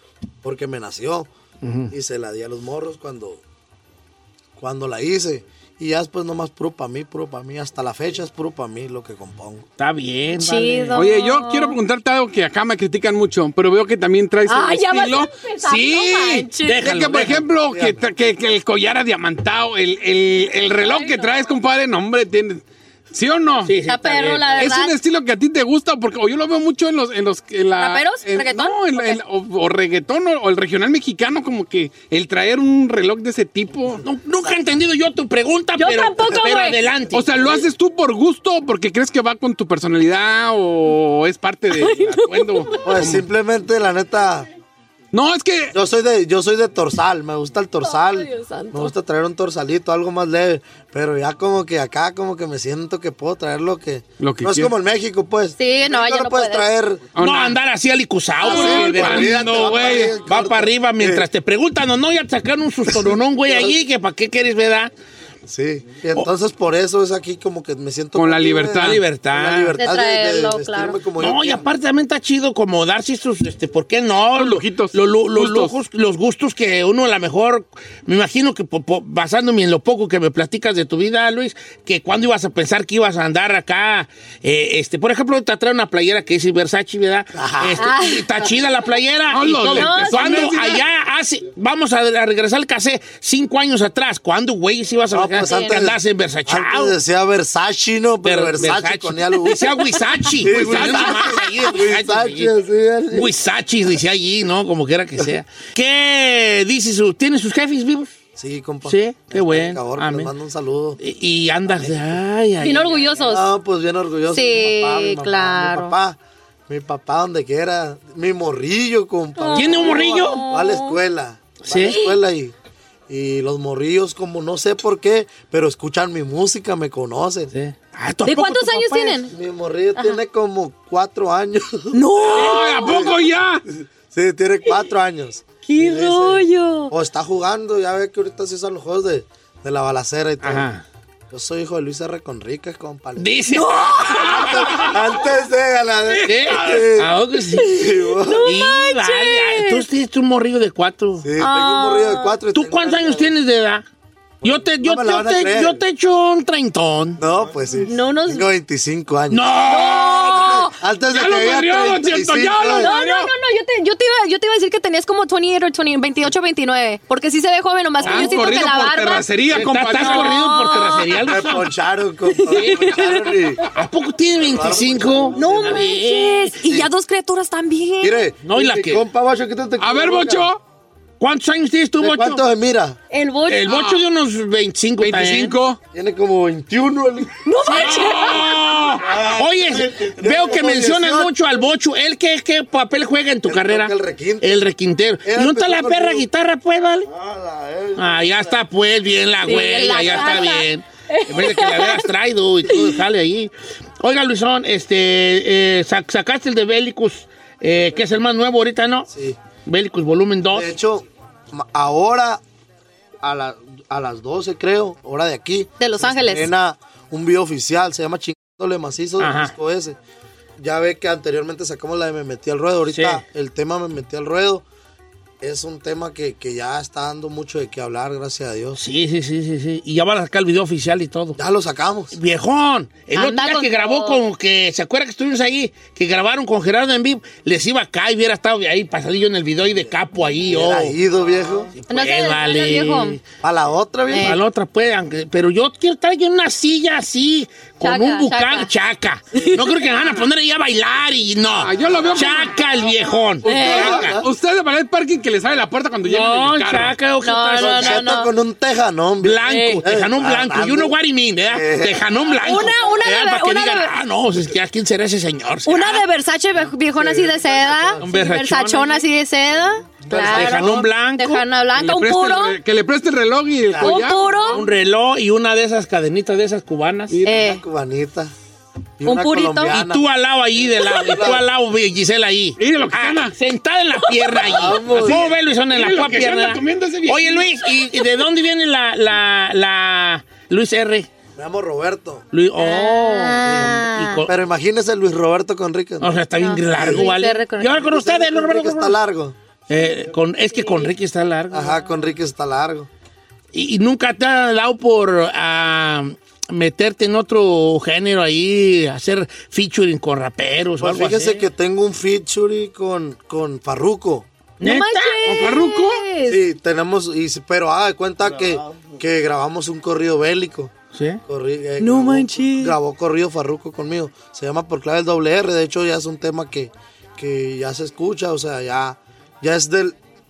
porque me nació. Y se la di a los morros cuando, cuando la hice. Y ya después nomás puro para mí, puro para mí. Hasta la fecha es puro para mí lo que compongo. Está bien, vale. Chido. Oye, yo quiero preguntarte algo que acá me critican mucho, pero veo que también traes Ah, el ya vas a estilo. empezar, sí, no manches. De Déjalo, que por déjalo. ejemplo que, tra- que- que el collar adiamantado, el, el- el reloj que traes, compadre, no hombre, tienes. ¿Sí o no? Sí, sí, Está perro, bien. la verdad. Es un estilo que a ti te gusta, porque o yo lo veo mucho en los... En los en la- ¿Raperos? en- ¿Reggaetón? No, en la- en la- o, o reggaetón o, o el regional mexicano, como que el traer un reloj de ese tipo. No, nunca he entendido yo tu pregunta, Yo pero, tampoco, pero güey. adelante. O sea, ¿lo haces tú por gusto o porque crees que va con tu personalidad o es parte del atuendo? Pues simplemente, la neta, No, es que... yo soy de, yo soy de torsal, me gusta el torsal. Me gusta traer un torsalito, algo más leve. Pero ya como que acá, como que me siento que puedo traer lo que. Lo que no es quieras. como en México, pues. Sí, no, allá lo no puedes puedes. traer. Oh, no Ah, andar así alicuzado, Sí, güey, de olvídate, bandido, va güey. Eh. para arriba, Va para arriba mientras te preguntan o no, ya te sacaron un sustoronón, güey, allí, que para qué quieres, ¿verdad? Sí. Y entonces por eso es aquí como que me siento. Con la libre, libertad. con libertad. la libertad De traerlo, vestirme claro. como yo No, y quiera. aparte también está chido como darse sus, este, ¿por qué no? Los lujitos. Los, lu- los Gustos. lujos, los gustos que uno a lo mejor, me imagino que po- po- basándome en lo poco que me platicas de tu vida, Luis, que cuando ibas a pensar que ibas a andar acá, eh, este, por ejemplo, te trae una playera que dice Versace, ¿verdad? Este, Ah. y está chida la playera. No, y los todo. lentes. Cuando No, sí, allá hace, vamos a, a regresar al casé cinco años atrás, ¿cuándo, güey, si ibas a No, andar pues antes, en Versace? antes decía Versace, ¿no? Pero Ver- Versace, con ella lo Decía Wisachi. Sí, Wisachi. Ahí de Versace, Wisachi. así, así. Huizachi, dice allí, ¿no? Como quiera que sea. ¿Qué dice su... ¿Tiene sus jefes vivos? Sí, compa. Sí, qué bueno. Por favor, Amén. les mando un saludo. Y, y andas de... Ay, ay, Bien ay. orgullosos. No, pues bien orgulloso. Sí, mi papá, mi mamá, claro. Mi papá, mi papá, donde quiera. Mi morrillo, compa. ¿Tiene un morrillo? Va a la escuela. Sí. Sí. a la escuela y, y los morrillos, como no sé por qué, pero escuchan mi música, me conocen. Sí. Ah, ¿De cuántos años tienen? Mi morrillo tiene como cuatro años. ¡Ay, ¿A poco ya? sí, tiene cuatro años. ¡Qué dice- rollo! O está jugando, ya ve que ahorita se usan los juegos de, de la balacera y todo. Ajá. Yo soy hijo de Luis R. Conríquez, compa. Dice... Antes de ganar. ¿Qué? Ah, ok, sí. Y vale, ah, entonces tienes tú un morrillo de cuatro. Sí, tengo un morrillo de cuatro. y ¿Tú tengo cuántos una hija años de- tienes de edad? Yo te, yo, No me la yo van a te, creer. yo te echo un treintón. No, pues sí. No nos- Tengo 25 años. ¡No! Antes de Ya que lo diga corrió, don Cheto, 35 ya lo- años. No, no, no, no, yo te, yo, te iba, yo te iba a decir que tenías como 28 o 20, 28 29, porque sí se ve joven, nomás que yo Han siento que corrido la Ah, por barba... terracería, Estás compadre. estás corrido por terracería. Me Algo poncharon, compa. Me poncharon y... ¿A poco tiene 25? ¡No A ver. manches! Y ya dos criaturas también. Mire, No, y la mi que- compa, Bocho, quítate. A ver, Bocho. ¿Cuántos años tienes tú, ¿De Bocho? cuánto se mira? El bocho. El Bocho de unos 25. ¿eh? también. 25. Tiene como 21. el- ¡No manches! ¡Oh! Ah, Oye, veo que mencionas mucho al Bocho. ¿Él qué, qué papel juega en tu Él carrera? toca el requinte. El requintero. Él ¿Y dónde está la empezó perra conmigo. guitarra, pues, vale? Ah, la verga. Ah, ya está, pues, bien la Sí, güey, ya la está casa. bien. En vez de que la hubieras traído y tú sale ahí. Oiga, Luisón, este, eh, sac- sacaste el de Bellicus, eh, que es el más nuevo ahorita, ¿no? Sí. Bellicus Volumen 2. De hecho, ma- ahora, a, la- a las 12, creo, hora de aquí. De Los se Ángeles. estrena un video oficial, se llama Chingándole Macizo del Ajá. disco ese. Ya ve que anteriormente sacamos la de Me Metí al Ruedo. Ahorita Sí. el tema Me Metí al Ruedo es un tema que, que ya está dando mucho de qué hablar, gracias a Dios. Sí, sí, sí, sí, sí. Y ya van a sacar el video oficial y todo. Ya lo sacamos. Viejón, el Anda otro día con que grabó todo. con que, ¿se acuerda que estuvimos ahí? Que grabaron con Gerardo en vivo, les iba acá y hubiera estado ahí pasadillo en el video y de capo ahí, oh. Pues, Hubiera ido, viejo. Sí, No se desgana, viejo. A la otra, Eh, viejo. A la otra puedan, pero yo quiero estar yo en una silla así, con Chaca, un bucán chaca. No creo que me van a poner ahí a bailar y no. Ah, yo lo veo como- pues, chaca el viejón. Chaca. Ustedes van al parking que les abre la puerta cuando llegan No, en el carro. chaca, ojito, No, eso, no, chaca. Cheto no. con un tejanón, viejo. Blanco, Eh, tejanón ah, blanco. andando. You know what I mean, ¿verdad? Eh. Tejanón blanco. Una- una de ¿verdad? ver- Para que una de digan, ver- ah, no, es que, ¿a quién será ese señor? Una Ah, de Versace vie- viejona así de seda. Un Un versachón, versachón ¿no? así de seda. Claro. Tejanón blanco. Que Tejana le blanca, un preste el puro. re- que le preste el reloj y el Un collar. puro. Un reloj y una de esas cadenitas de esas cubanas. Y Eh, Una cubanita. Y Un una purito. colombiana. tú al lado ahí de lado, y tú al lado, Gisela ahí. Ah, Mire lo que gana. sentada en la pierna ahí. Vamos. ¿Cómo ve Luisón en la Mire lo pua que se pierna? anda comiendo ese viejo. Oye, Luis, ¿y, y de dónde viene la, la, la Luis R? Me llamo Roberto. Luis, oh. Ah. Y con- Pero imagínese Luis Roberto Conríquez. o sea, está bien largo, Luis ¿vale? R con- Y ahora con ustedes, Luis Conríquez está Roberto. largo. Eh, con, es que con Ricky está largo. Ajá, Conríquez está largo. Y, y nunca te ha dado por ah, meterte en otro género ahí, hacer featuring con raperos o Pues algo fíjese así. que tengo un feature con, con Farruco. ¿Neta? manches. ¿Con Farruko? Sí, tenemos, y, pero ah, de cuenta que, que grabamos un corrido bélico. Sí. no manches. Grabó eh, corrido Farruco conmigo. Se llama Por Clave el Doble R. De hecho, ya es un tema que, que ya se escucha. O sea, ya, ya es del,